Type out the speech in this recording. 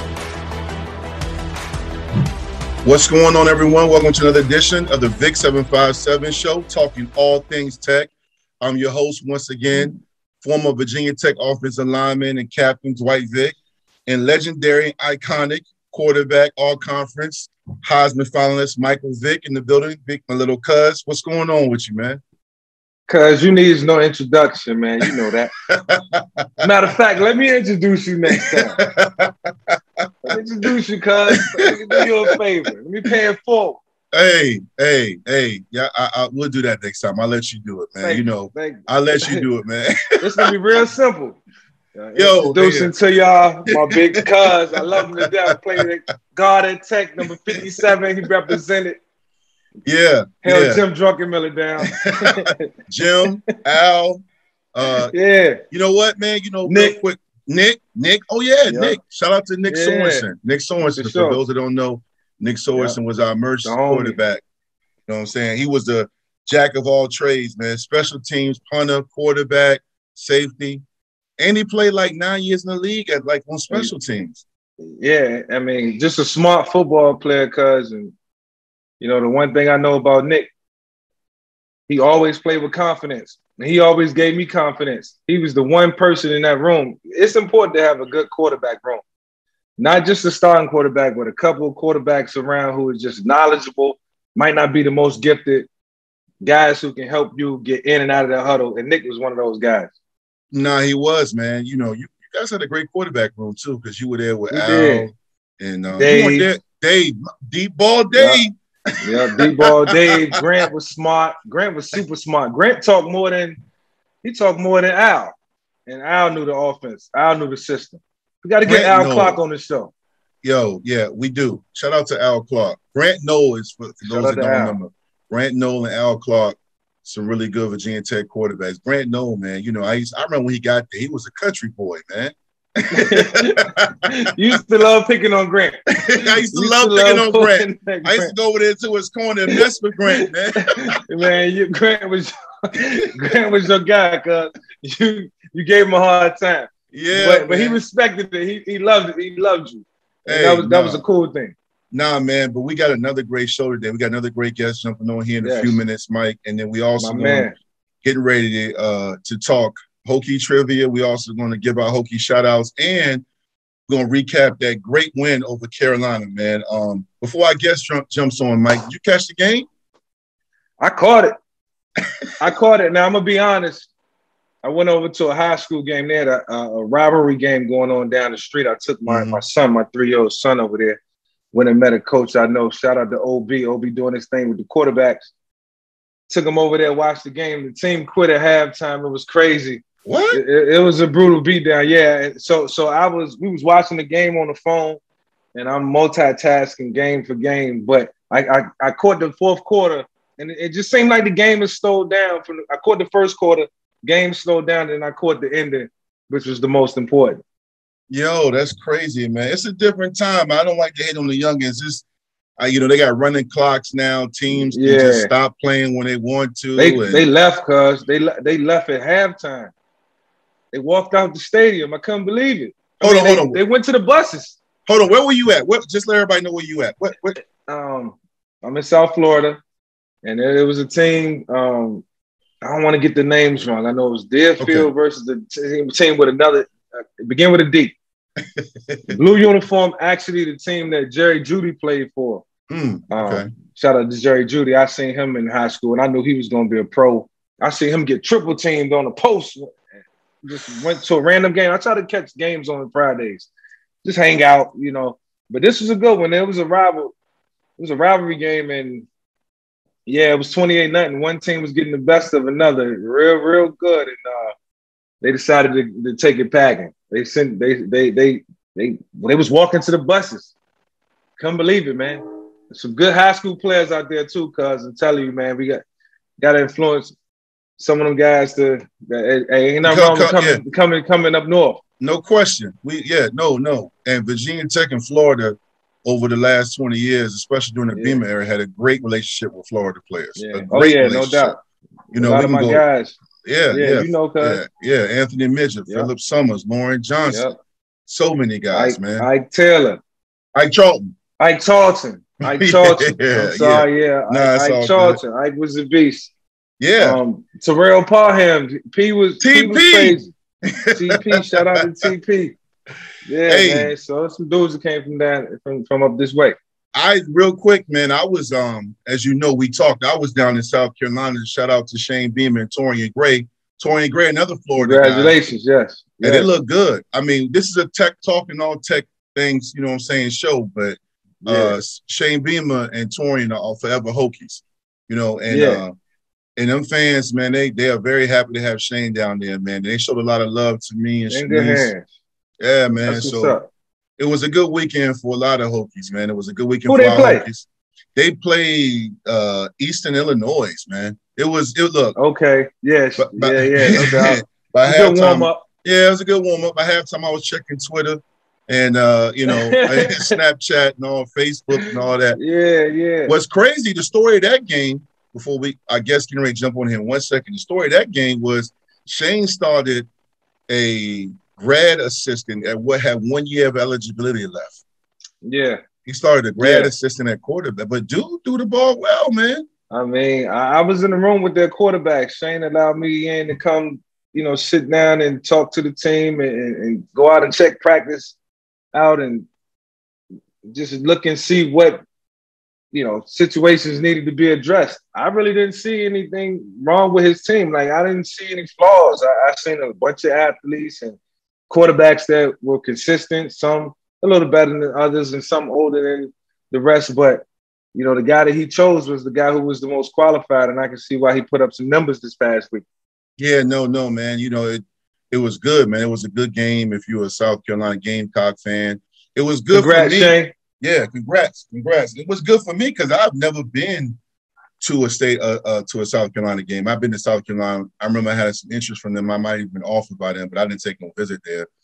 What's going on, everyone? Welcome to another edition of the Vick 757 show, talking all things tech. I'm your host once again, former Virginia Tech offensive lineman and captain Dwight Vick, and legendary, iconic quarterback, all conference, Heisman finalist Michael Vick in the building. Vick, my little cuz, what's going on with you, man? Cause you need no introduction, man. You know that. Matter of fact, let me introduce you next time. introduce you, cuz. Do you a favor. Let me pay it forward. Hey, hey, hey, yeah, I, I we'll do that next time. I'll let you do it, man. Thank you know, I'll let you do it, man. It's gonna be real simple. Uh, Yo, introducing man. to y'all my big cuz. I love him to death. Played at guard at Tech, number 57. He represented. Yeah, Held yeah. Jim Druckenmiller down. Jim, Al, uh, yeah. you know what, man? You know, Nick. real quick, Nick, Nick. Oh yeah, Yeah. Nick. Shout out to Nick Yeah. Sorensen. Nick Sorensen. For For, those that don't know, Nick Sorensen was our emergency The homie. quarterback. You know what I'm saying? He was the jack of all trades, man. Special teams, punter, quarterback, safety, and he played like nine years in the league at like on special teams. Yeah, I mean, just a smart football player, cuz. You know, the one thing I know about Nick, he always played with confidence. And he always gave me confidence. He was the one person in that room. It's important to have a good quarterback room. Not just a starting quarterback, but a couple of quarterbacks around who is just knowledgeable, might not be the most gifted guys who can help you get in and out of the huddle. And Nick was one of those guys. Nah, he was, man. You know, you, you guys had a great quarterback room too, because you were there with We Al did. and um, Dave. Dave, deep ball Dave. Yeah, D ball Dave. Grant was smart. Grant was super smart. Grant talked more than he talked more than Al. And Al knew the offense. Al knew the system. We got to get Grant Al knows. Clark on the show. Yo, yeah, we do. Shout out to Al Clark. Grant Noel is for, for those that don't Al. remember. Grant Noel and Al Clark, some really good Virginia Tech quarterbacks. Grant Noel, man, you know, I used, I remember when he got there, he was a country boy, man. You used to love picking on Grant. I used to You love picking on Grant. picking I used to go over there to his corner and mess with Grant, man. Man, you, Grant was Grant was your guy, cuz you you gave him a hard time. Yeah, but but he respected it. He, he loved it. He loved you. Hey, that was that was a cool thing. Nah, man, but we got another great show today. We got another great guest jumping on here in a few minutes, Mike, and then we also My gonna- man. getting ready to uh to talk Hokie trivia. We also going to give our Hokie shout outs and we're going to recap that great win over Carolina, man. Um, before our guest jump, jumps on, Mike, did you catch the game? I caught it. I caught it. Now I'm gonna be honest. I went over to a high school game. They had a, a rivalry game going on down the street. I took my, Mhm. my son, my three year old son, over there. Went and met a coach I know. Shout out to OB. OB doing his thing with the quarterbacks. Took him over there, watched the game. The team quit at halftime. It was crazy. What? It, it- was a brutal beatdown. Yeah. So so I was we was watching the game on the phone, and I'm multitasking game for game. But I I, I caught the fourth quarter, and it, it just seemed like the game has slowed down. From the, I caught the first quarter, game slowed down, and I caught the ending, which was the most important. Yo, that's crazy, man. It's a different time. I don't like to hate on the youngins. It's uh, you know, they got running clocks now. Teams can just Yeah. stop playing when they want to. They and- they left, cuz they le- they left at halftime. They walked out the stadium. I couldn't believe it. I Hold mean, on, hold they, on. They went to the buses. Hold on, where were you at? What just let everybody know where you at. What what um, I'm in South Florida, and it, was a team. Um, I don't want to get the names wrong. I know it was Deerfield Okay. versus the team, team with another. Uh, begin with a D. Blue uniform, actually, the team that Jerry Jeudy played for. Um, okay. Shout out to Jerry Jeudy. I seen him in high school, and I knew he was going to be a pro. I seen him get triple teamed on the post. Just went to a random game. I try to catch games on Fridays, just hang out, you know. But this was a good one. It was a rival. It was a rivalry game, and yeah, it was twenty eight nothing. One team was getting the best of another, real, real good, and uh, they decided to, to take it packing. They sent they they they they they was walking to the buses. Couldn't believe it, man. Some good high school players out there too, cuz I'm telling you, man, we got got to influence some of them guys to that hey, ain't nothing wrong with come- coming coming coming up north. No question. We yeah, no, no. And Virginia Tech and Florida over the last 20 years, especially during the Yeah. Beamer era, had a great relationship with Florida players. Yeah. A Oh great yeah, no doubt. You know, a lot we of my go. guys. Yeah, Yeah, yeah, you know, cuz. yeah, yeah. Anthony Midget, Yep. Philip Summers, Lauren Johnson, Yep. so many guys, Ike, man. Ike Taylor, Ike Charlton. Ike Charlton, Ike Yeah, Charlton. yeah. I'm sorry, yeah, Nah, it's Ike, Ike good. Charlton. Ike was a beast. Yeah, Um, Terrell Parham, P was P was TP. crazy. TP, shout out to TP. Yeah, Hey. man. So some dudes that came from down from, from up this way. I real quick, man. I was um, as you know, we talked. I was down in South Carolina. Shout out to Shane Beamer and Torrian Gray. Torrian Gray, another Florida guy. Congratulations, yes. And yes. it looked good. I mean, this is a tech talking all tech things, you know what I'm saying, show, but uh Shane Beamer and Torrian are forever Hokies, you know, and Yeah. uh and them fans, man, they they are very happy to have Shane down there, man. They showed a lot of love to me and in good Shanice. hands. Yeah, man. That's what's so up. it was a good weekend for a lot of Hokies, man. It was a good weekend Who for they play? Hokies. They played uh Eastern Illinois, man. It was it look Okay. Yes. but- but- yeah, yeah. No doubt. by Good warm up. yeah, it was a good warm up. By halftime, I was checking Twitter and uh, you know, Snapchat and all Facebook and all that. Yeah, yeah. What's crazy, the story of that game, before we I guess getting ready to jump on here in one second. The story of that game was Shane started a grad assistant at what had one year of eligibility left. Yeah. He started a grad Yeah. assistant at quarterback, but dude threw the ball well, man. I mean, I, I was in the room with their quarterback. Shane allowed me in to come, you know, sit down and talk to the team and, and go out and check practice out and just look and see what, you know, situations needed to be addressed. I really didn't see anything wrong with his team. Like I didn't see any flaws. I, I seen a bunch of athletes and quarterbacks that were consistent, some a little better than others and some older than the rest, but you know, the guy that he chose was the guy who was the most qualified, and I can see why he put up some numbers this past week. Yeah, no, no, man. You know, it it was good, man. It was a good game if you're a South Carolina Gamecock fan. It was good Congrats, for me. Shane. Yeah, congrats, congrats. It was good for me because I've never been to a state uh, uh, to a South Carolina game. I've been to South Carolina. I remember I had some interest from them. I might have been offered by them, but I didn't take no visit there.